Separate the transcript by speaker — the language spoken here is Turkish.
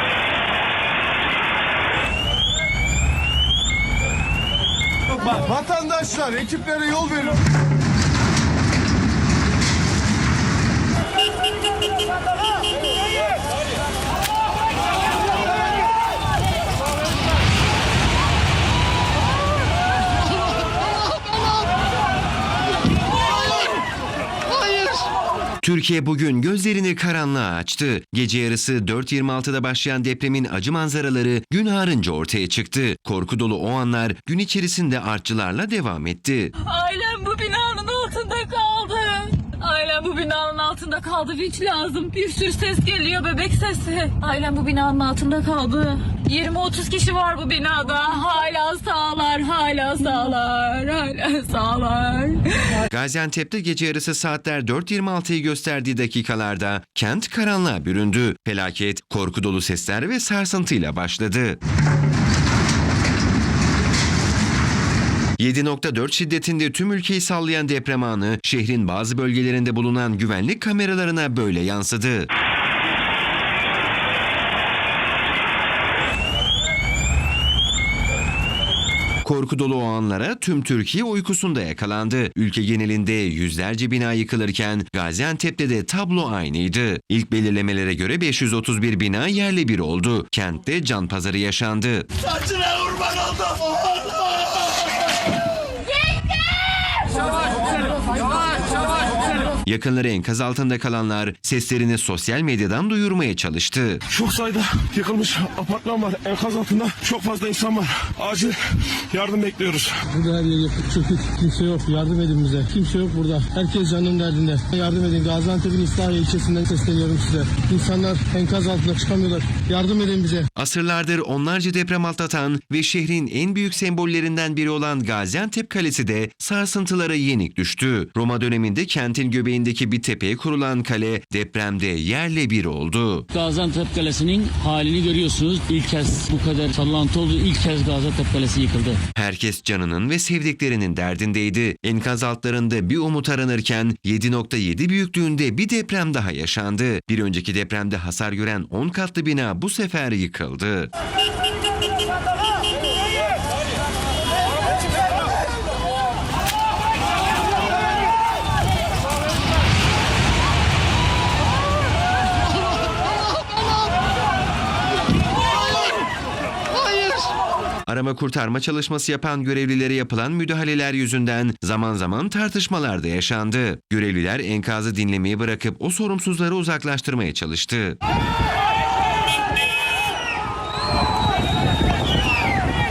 Speaker 1: Vatandaşlar ekiplere yol verin.
Speaker 2: Türkiye bugün gözlerini karanlığa açtı. Gece yarısı 4.26'da başlayan depremin acı manzaraları gün ağarınca ortaya çıktı. Korku dolu o anlar gün içerisinde artçılarla devam etti.
Speaker 3: Ailem bu binanın altında kaldı. Ailem bu binanın altında kaldı. Vinç lazım. Bir sürü ses geliyor bebek sesi. Ailem bu binanın altında kaldı. 20-30 kişi var bu binada. Hala sağlar, hala sağlar, hala sağlar.
Speaker 2: Gaziantep'te gece yarısı saatler 4.26'yı gösterdiği dakikalarda kent karanlığa büründü. Felaket, korku dolu sesler ve sarsıntıyla başladı. 7.4 şiddetinde tüm ülkeyi sallayan deprem anı şehrin bazı bölgelerinde bulunan güvenlik kameralarına böyle yansıdı. Korku dolu o anlara tüm Türkiye uykusunda yakalandı. Ülke genelinde yüzlerce bina yıkılırken Gaziantep'te de tablo aynıydı. İlk belirlemelere göre 531 bina yerle bir oldu. Kentte can pazarı yaşandı. Yakınları enkaz altında kalanlar seslerini sosyal medyadan duyurmaya çalıştı.
Speaker 1: Çok sayıda yıkılmış apartman var. Enkaz altında çok fazla insan var. Acil yardım bekliyoruz.
Speaker 4: Burada her yer yapık çökük. Kimse yok. Yardım edin bize. Kimse yok burada. Herkes canının derdinde. Yardım edin. Gaziantep'in İslahiye ilçesinden sesleniyorum size. İnsanlar enkaz altında çıkamıyorlar. Yardım edin bize.
Speaker 2: Asırlardır onlarca deprem atlatan ve şehrin en büyük sembollerinden biri olan Gaziantep Kalesi de sarsıntılara yenik düştü. Roma döneminde kentin göbeğindeki bir tepeye kurulan kale depremde yerle bir oldu.
Speaker 5: Gaziantep Kalesi'nin halini görüyorsunuz. İlk kez bu kadar sallantı oldu. İlk kez Gaziantep Kalesi yıkıldı.
Speaker 2: Herkes canının ve sevdiklerinin derdindeydi. Enkaz altlarında bir umut aranırken 7.7 büyüklüğünde bir deprem daha yaşandı. Bir önceki depremde hasar gören 10 katlı bina bu sefer yıkıldı. Arama kurtarma çalışması yapan görevlilere yapılan müdahaleler yüzünden zaman zaman tartışmalar da yaşandı. Görevliler enkazı dinlemeyi bırakıp o sorumsuzları uzaklaştırmaya çalıştı.